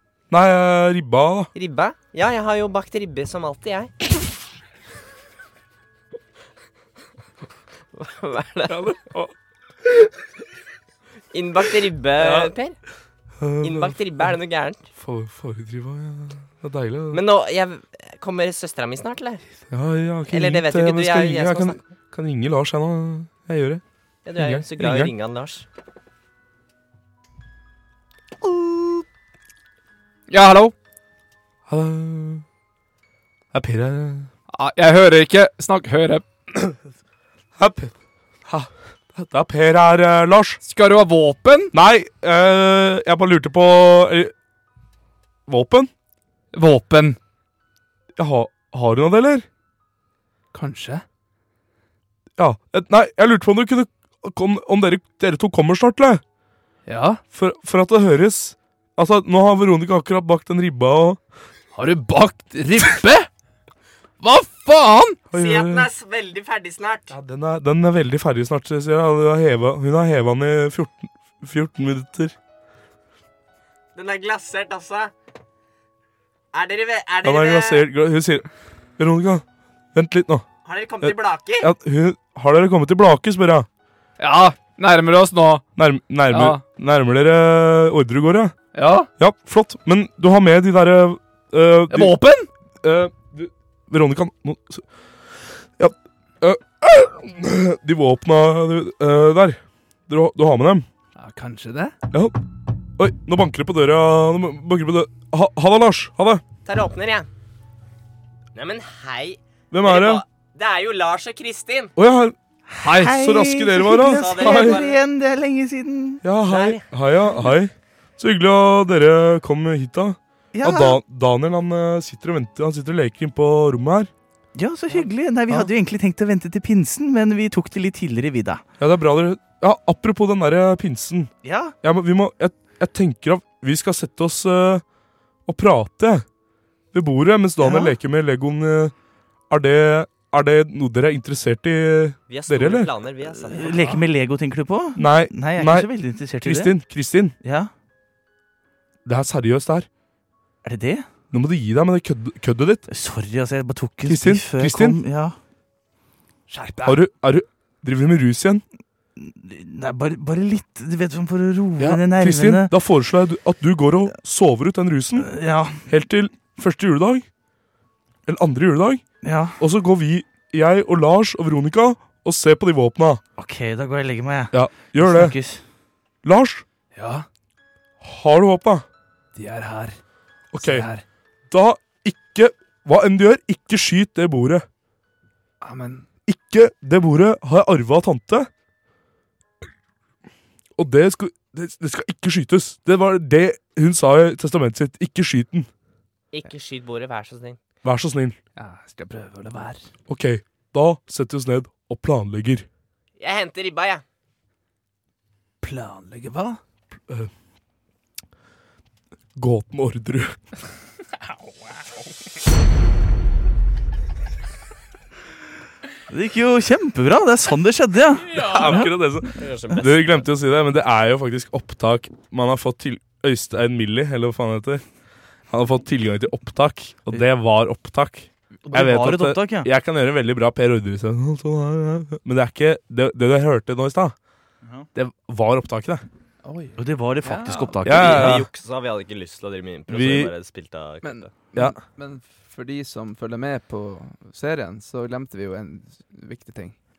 Nei, eh, ribba, da. Ribba? Ja, jeg har jo bakt ribbe som alltid, jeg. Hva er det? Innbakt ribbe, Ja. Per? Eh, Innbakt ribbe, er det noe gærent? for- Forhudribba, ja. Det er deilig. det. Men nå jeg Kommer søstera mi snart, eller? ja, jeg har ikke Eller det ringt, vet jo eh, ikke men du. skal Jeg, ringe. jeg jeg skal kan, snakke. kan ringe Lars, jeg nå. Jeg gjør det. Ja, du er jo ringer. så glad i å Ringer. ringe han Lars. Ja, hallo? Ha det. Er Per her? Ah, Jeg hører ikke. Snakk høyere. Hei, Per. Ha. Det er Per her, eh, Lars. Skal du ha våpen? Nei, eh, jeg bare lurte på eh, Våpen? Våpen. Jeg har, har du noe, eller? Kanskje. Ja. eh, Nei, jeg lurte på om du kunne Om, om dere, dere to kommer snart, eller? Ja. For, for at det høres Altså, nå har Veronica akkurat bakt en ribba og Har du bakt ribbe? Hva faen? Si at den er s- veldig ferdig snart. ja, den, er, den er veldig ferdig snart, sier jeg. Hun har heva- Hun har heva den i 14, 14 minutter. Den er glasert også. Er dere, ve- er Den er dere glasert gla- Hun sier Veronica, vent litt nå. Har dere kommet til Blaker? Ja, hun, har dere kommet til Blake, spør jeg. Ja, nærmer oss nå. Nærm, nærmer, Ja. nærmer dere Ordregård, ja? Ja. Ja, flott. Men du har med de derre øh, de- Våpen? øh, du- Veronica nå s- Ja. øh, øh, de våpna du, øh, der. Du, har- du har med dem? Ja, kanskje det. Ja. Oi, nå banker det på døra. Nå banker det på døra. Ha, ha det, Lars. Ha det. Tar og åpner, jeg. Neimen, hei. Hvem er det? Dere ba- Det er jo Lars og Kristin. Å ja, hei. Så raske dere var, da. så hyggelig å se dere. Hei. igjen, det er lenge siden. Ja, hei. Der. Hei, ja. Hei. Så hyggelig at dere kom hit, da. Ja, da, Daniel han eh, sitter og venter Han sitter og leker inn på rommet her. Ja, så hyggelig. Nei, Vi Ja. hadde jo egentlig tenkt å vente til pinsen, men vi tok det litt tidligere, vi, da. Ja, det er bra dere Ja, Apropos den derre pinsen. Ja. Jeg, må- vi må, jeg, jeg tenker at vi skal sette oss eh, og prate jeg, ved bordet mens Daniel Ja. leker med Legoen. eh. Er det, er det noe dere er interessert i? Vi har Dere, eller? store planer, vi. Altså. Eh, Leke med Lego, tenker du på? Nei, Nei, jeg er Nei. ikke så veldig interessert i det. Kristin. Kristin, Ja, det er seriøst det her. Er det det? Nå må du gi deg med det kødd, køddet ditt. Sorry, altså. Jeg bare tok en Kristin, sniff før jeg Kristin? kom. Ja. Skjerp Har du, er du Driver du med rus igjen? Nei, bare, bare litt, du vet, sånn for å roe ned Kristin, nervene. da foreslår jeg du- at du går og sover ut den rusen Ja, helt til første juledag. Eller andre juledag. ja. Og så går vi, jeg og Lars og Veronica, og ser på de våpna. Ok, da går jeg og legger meg, jeg. Ja, gjør det. Snakkes. Lars, Ja, har du våpna? de er her. Ok, Se her. da ikke Hva enn du gjør, ikke skyt det bordet. Ja, men Ikke det bordet har jeg arva av tante. Og det, skal, det, det skal ikke skytes. Det var det hun sa i testamentet sitt. Ikke skyt den. Ikke skyt bordet, vær så snill. Vær så snill. Ja, skal prøve å la være. Ok, da setter vi oss ned og planlegger. Jeg henter ribba, jeg. Planlegge hva? Gåten Orderud. Det gikk jo kjempebra. Det er sånn det skjedde, ja. Akkurat det som Du glemte jo å si det, men det er jo faktisk opptak man har fått til Øystein Millie, eller hva faen det heter. Han har fått tilgang til opptak, og det var opptak. Det vet var at et det- opptak, ja. Jeg kan gjøre en veldig bra Per Orderud-scene, sånn her, men det er ikke det, det du hørte nå i stad. Ja. Det var opptaket, det. Oi. Og det var det faktisk Ja. opptaket. Ja, ja, Vi ja. juksa, vi hadde ikke lyst til å drive med impro. Vi- så vi bare spilte av Men- kuttet. Ja. Men, men for de som følger med på serien, så glemte vi jo en viktig ting.